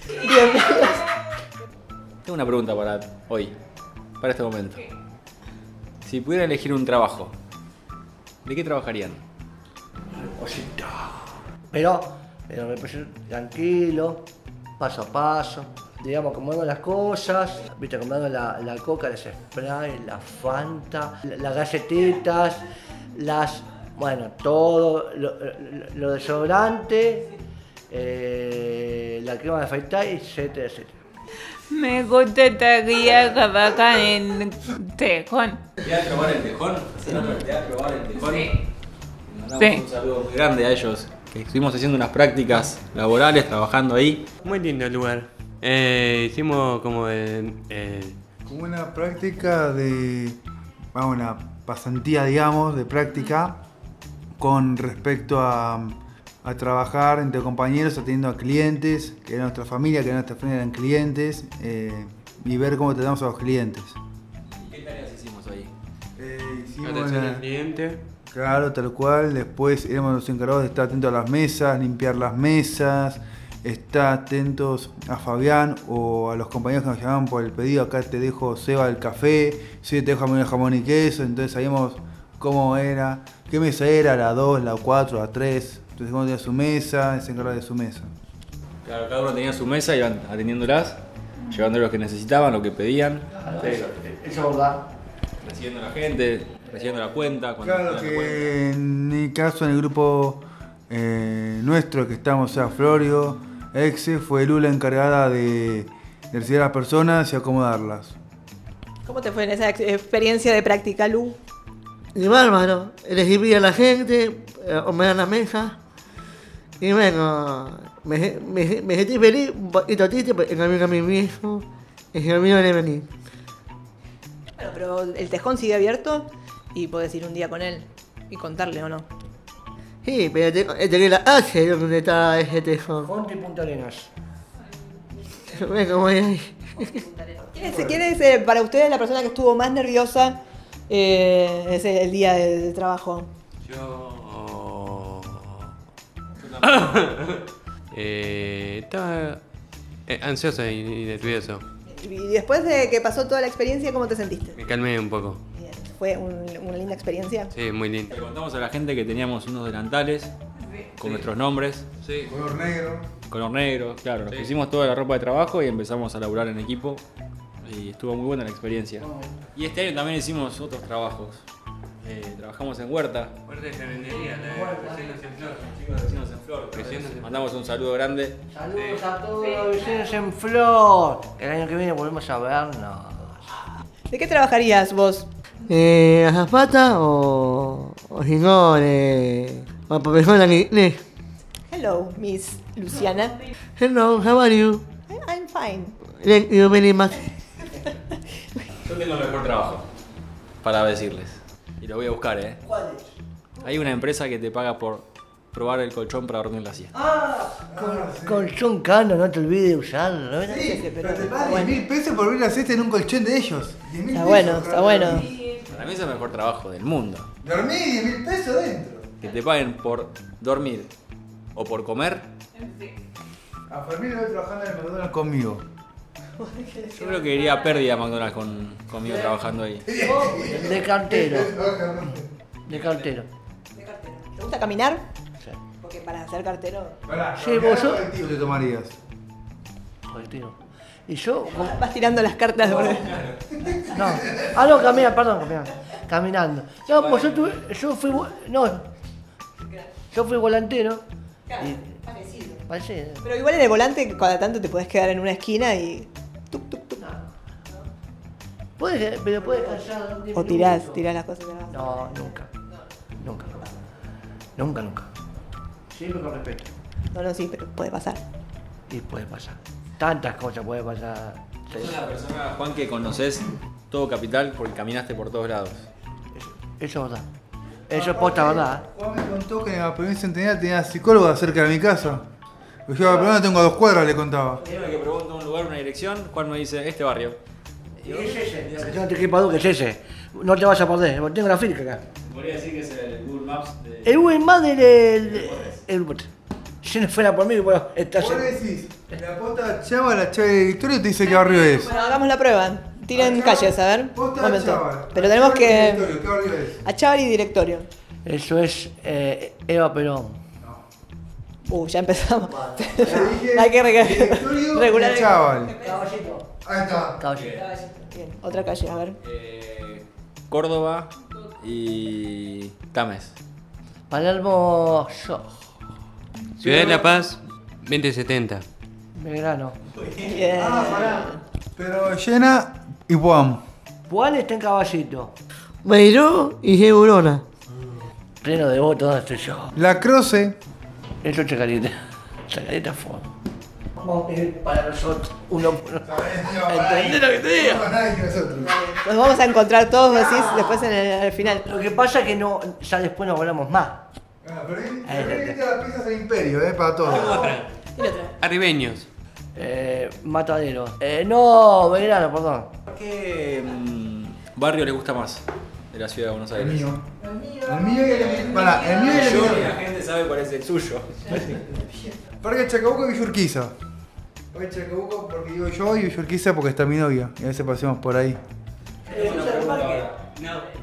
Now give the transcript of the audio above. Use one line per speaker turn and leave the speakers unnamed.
Bienvenidos.
Tengo una pregunta para hoy, para este momento. Si pudieran elegir un trabajo, ¿de qué trabajarían?
Osito. Pero, pero me puse tranquilo, paso a paso, digamos, acomodando las cosas, viste, acomodando la, la coca, las sprays, la fanta, la- las galletitas, las, bueno, todo, lo, lo- lo desodorante, eh, la crema de afeitar, etcétera, etcétera.
Me gustaría trabajar en Tejón.
¿Teatro Bar El Tejón? ¿Teatro Bar El Tejón? Mandamos
Sí.
un saludo muy grande a ellos, que estuvimos haciendo unas prácticas laborales, trabajando ahí.
Muy lindo el lugar. Eh, hicimos como eh, eh,
Como una práctica de. va, una pasantía, digamos, de práctica con respecto a, a trabajar entre compañeros, atendiendo a clientes, que era nuestra familia, que era nuestra familia, eran clientes, eh, y ver cómo tratamos a los clientes.
¿Qué tareas hicimos ahí?
Eh, hicimos
atención
la-
al cliente.
Claro, tal cual. Después éramos los encargados de estar atentos a las mesas, limpiar las mesas, estar atentos a Fabián o a los compañeros que nos llamaban por el pedido. Acá te dejo Seba el café, si te dejo el jamón y queso. Entonces sabíamos cómo era, qué mesa era, la 2, la 4, la 3. Entonces cómo tenía su mesa, se encargaba de su mesa.
Claro, cada uno tenía su mesa, iban atendiéndolas, llevando lo que necesitaban, lo que pedían,
Eso, eso es verdad.
recibiendo a la gente, recibiendo la cuenta. cuando
Claro
reciban la cuenta.
que en mi caso, en el grupo eh, nuestro que estamos, o sea, Florio, Exe, fue Lula encargada de, de recibir a las personas y acomodarlas.
¿Cómo te fue en esa ex- experiencia de práctica, Lu?
Y bárbaro, elegí bien a la gente, eh, a la mesa. Y bueno, me, me, me sentí feliz, un poquito triste, pero en camino a mí mismo, en camino de venir.
Bueno, pero el tejón sigue abierto y podés ir un día con él y contarle o no.
Sí, pero tengo, eh, tengo que ir a la H donde está ese tejón.
Conti Punta Arenas.
Bueno, voy ahí.
¿Quién es, quién es, eh, para ustedes la persona que estuvo más nerviosa eh, ese, el día de, de trabajo?
Yo. Eh, estaba eh, ansioso y, y nervioso.
Y después de que pasó toda la experiencia, ¿cómo te sentiste?
Me calmé un poco.
Bien, ¿Fue un- una linda experiencia?
Sí, muy lindo.
Le contamos a la gente que teníamos unos delantales con nuestros nombres,
Sí.
Color negro.
color negro, claro. Nos
Sí.
pusimos toda la ropa de trabajo y empezamos a laburar en equipo. Y estuvo muy buena la experiencia. Y este año también hicimos otros trabajos. Eh, trabajamos en Huerta,
Fuerte de jardinería, la
chicos vecinos en Flor.
Vecinos en-
Mandamos un saludo grande.
Saludos a todos los vecinos en flor. El año que viene volvemos a vernos.
¿De qué trabajarías vos?
Eh, ¿Azafata o, o si no, eh, o profesora de inglés?
Hello, Miss Luciana.
Hello, how are you?
I'm fine.
Thank you very much.
Yo tengo el mejor trabajo para decirles. Y lo voy a buscar, ¿eh?
¿Cuál es?
Hay una empresa que te paga por probar el colchón para dormir la siesta.
Ah. Colchón cano, no te olvides de usarlo, ¿no? Era-
Sí, pero
Pero te
está
pagan
bueno.
10.000 pesos por abrir la cesta en un colchón de ellos. 10.000
Está
pesos,
bueno, está
raro.
bueno.
Para mí es el mejor trabajo del mundo.
Dormí 10.000 pesos dentro.
Que te paguen por dormir o por comer
A Fermín lo voy trabajando en el McDonald's conmigo.
Yo creo que iría a pérdida a McDonald's con, conmigo trabajando ahí.
De cartero. De cartero.
¿Te gusta caminar?
Sí.
Porque para ser cartero
Pará,
Sí, vos sos-
¿qué colectivo te tomarías?
Colectivo. Y yo, como-
vas tirando las cartas de orden.
no. Ah, no, camina, perdón, caminando. Caminando. No, pues yo tuve, yo fui, vo- no. Yo fui volantero. Y,
parecido.
parece,
Pero igual en el volante cada tanto te podés quedar en una esquina y tuc, tuc, tuc.
puede, pero puede descansar. diez
o tirás,
minutos.
tirás las cosas. de la-
No, nunca. Nunca. Nunca, nunca. Siempre con respeto.
No, no, sí, pero puede pasar.
Y puede pasar. Tantas cosas puede pasar.
Sos una persona, Juan, que conoces todo Capital porque caminaste por todos lados.
Eso es verdad.
Eh,
Eso es posta verdad.
Juan me contó que en la provincia centenaria tenía psicóloga cerca de mi casa. Yo a la primera tengo a dos cuadras, le contaba.
Siempre que pregunto un lugar, una dirección, Juan me dice, este barrio.
eh, Es ese, no te quepa duda que es ese. No te vas a perder, tengo la física acá.
Podría decir que es el Google Maps de.
El buen madre del. El bot. Si no fuera por mí, bueno, estás.
Vos decís, la posta Chava, la Chava de Victoria, te dice que barrio es.
Bueno, hagamos la prueba. Tiren
Acá,
calles, a ver.
posta
Momento.
Chaval.
Pero tenemos
Chaval y
que.
directorio, ¿qué barrio es?
A Chaval y directorio.
Eso es eh, Eva Perón.
Uh, ya empezamos.
Te dije,
Ah, Hay que reg-
directorio
regular
y
el-
Chaval. Ahí está.
Caballero.
Bien, otra calle, a ver.
eh, Córdoba y. Tames.
Palermo. Yo.
Ciudad de La Paz, 2070.
Belgrano.
Bien.
Ah. Pero llena y Guam.
¿Cuál está en Caballito?
Beiró y Geburona.
Pleno de votos, ¿dónde estoy yo?
La Croce,
Eso es Chacarita. Chacarita fue. Vamos a ir para nosotros. Uno por uno. ¿Entendés lo que te digo?
Nos vamos a encontrar todos, decís, después en el, al final.
Lo que pasa es que no, ya después no volamos más.
Ah, las piezas del imperio, eh, para todos.
Otra. Arribeños.
Eh, Matadero. Eh, no, Belgrano, perdón.
¿Qué mm, barrio le gusta más de la ciudad de Buenos
El
Aires?
mío. El mío y el mío. Pará, el mío y el mío.
Yo, la gente sabe cuál es el suyo.
Parque Chacabuco y Villurquiza. Parque Chacabuco porque digo yo y Villurquiza porque está mi novia. Y a veces pasemos por ahí.
No.